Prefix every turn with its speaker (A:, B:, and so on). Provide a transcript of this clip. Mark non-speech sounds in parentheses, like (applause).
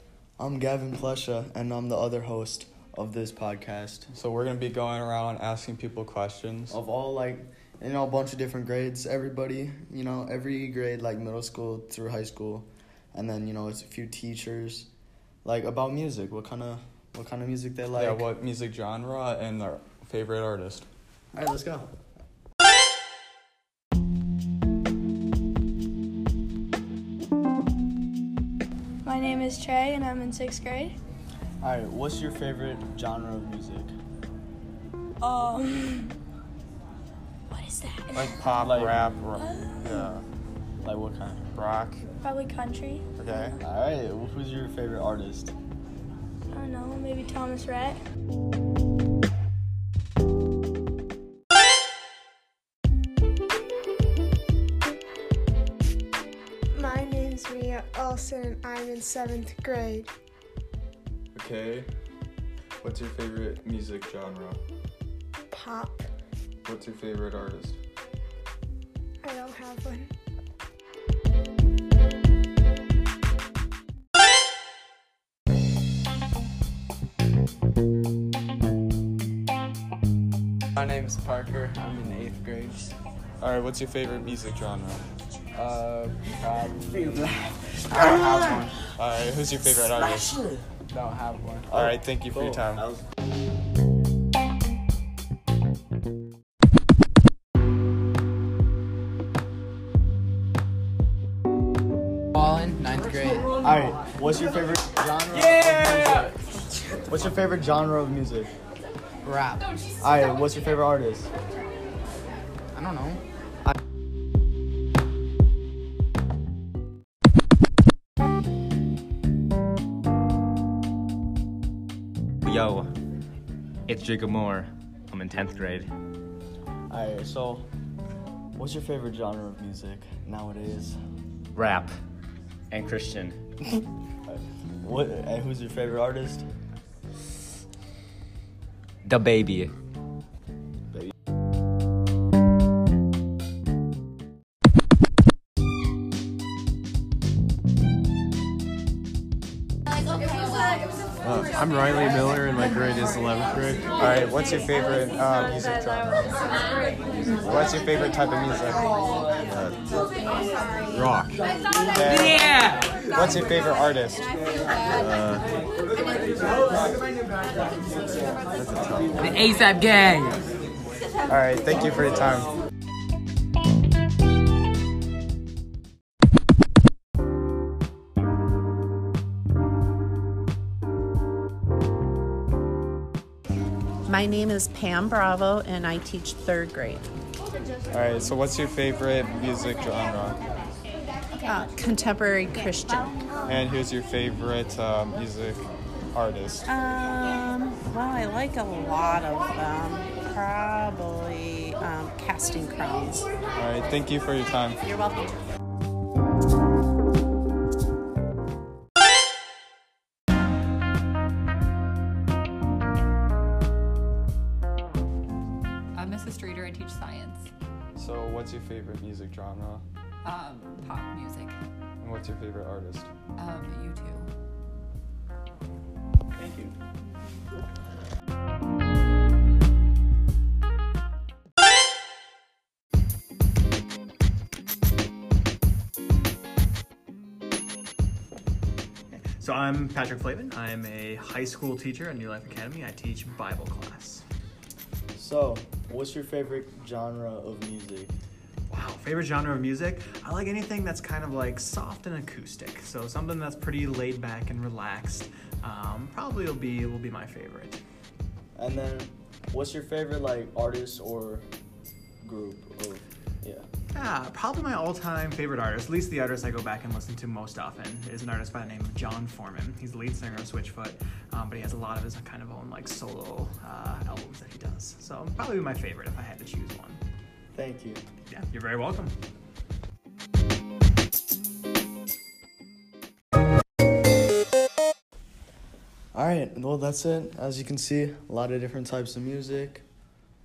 A: I'm Gavin Plesha, and I'm the other host of this podcast.
B: So we're gonna be going around asking people questions.
A: Of all like, you know, a bunch of different grades. Everybody, you know, every grade like middle school through high school, and then you know it's a few teachers, like about music. What kind of what kind of music they like?
B: yeah, what music genre and their favorite artist.
A: All right, let's go.
C: My name is Trey and I'm in sixth grade.
A: All right, what's your favorite genre of music?
C: Um, (laughs) what is that?
B: Like pop,
A: Like-
B: rap, rock, yeah,
A: Like what kind?
B: rock.
C: Probably country.
B: Okay.
A: All right, who's your favorite artist?
C: I don't know, maybe Thomas Rhett.
D: My name's Mia Olson. I'm in seventh grade.
B: Okay. What's your favorite music genre?
D: Pop.
B: What's your favorite artist?
D: I don't have one.
E: My name is Parker. I'm in eighth grade.
B: All right. What's your favorite music genre?
E: Uh, probably. I don't have one.
B: All right. Who's your favorite artist?
E: Don't have one.
B: All right. Thank you for your time.
E: Fallen, ninth grade.
A: All right, what's your favorite genre?
E: Yeah!
A: What's your favorite genre of music?
E: Rap.
A: All right, what's your favorite artist?
E: I don't know.
F: Yo, it's Jacob Moore. I'm in 10th grade.
A: All right, so what's your favorite genre of music nowadays?
F: Rap and Christian.
A: What? And who's your favorite artist?
F: The baby.
G: I'm Riley Miller, and my grade is 11th grade.
B: All right. What's your favorite uh, music genre? What's your favorite type of music?
G: Rock.
B: Okay. What's your favorite artist? Uh,
E: The ASAP gang!
B: All right. Thank you for your time.
H: My name is Pam Bravo, and I teach third grade.
B: All right. So, what's your favorite music genre?
H: Uh, contemporary Christian.
B: And who's your favorite um, music artist?
H: Um, well, I like a lot of them. Probably um, Casting Crowns.
B: All right. Thank you for your time.
H: You're welcome.
I: I'm Mrs. Streeter. I teach science,
B: So, what's your favorite music genre?
I: um, pop music.
B: And what's your favorite artist?
I: Um, you too.
A: Thank you.
J: So I'm Patrick Flavin. I'm a high school teacher at New Life Academy. I teach Bible class.
A: So, what's your favorite genre of music?
J: Wow, favorite genre of music? I like anything that's kind of like soft and acoustic. So something that's pretty laid back and relaxed. Um, probably will be will be my favorite.
A: And then, what's your favorite like artist or group? Or yeah.
J: Yeah, probably my all-time favorite artist, at least the artist I go back and listen to most often, is an artist by the name of John Foreman. He's the lead singer of Switchfoot, um, but he has a lot of his kind of own like solo uh, albums that he does. So probably my favorite if I had to choose one.
A: Thank you.
J: Yeah, you're very welcome.
A: All right. Well, that's it. As you can see, a lot of different types of music.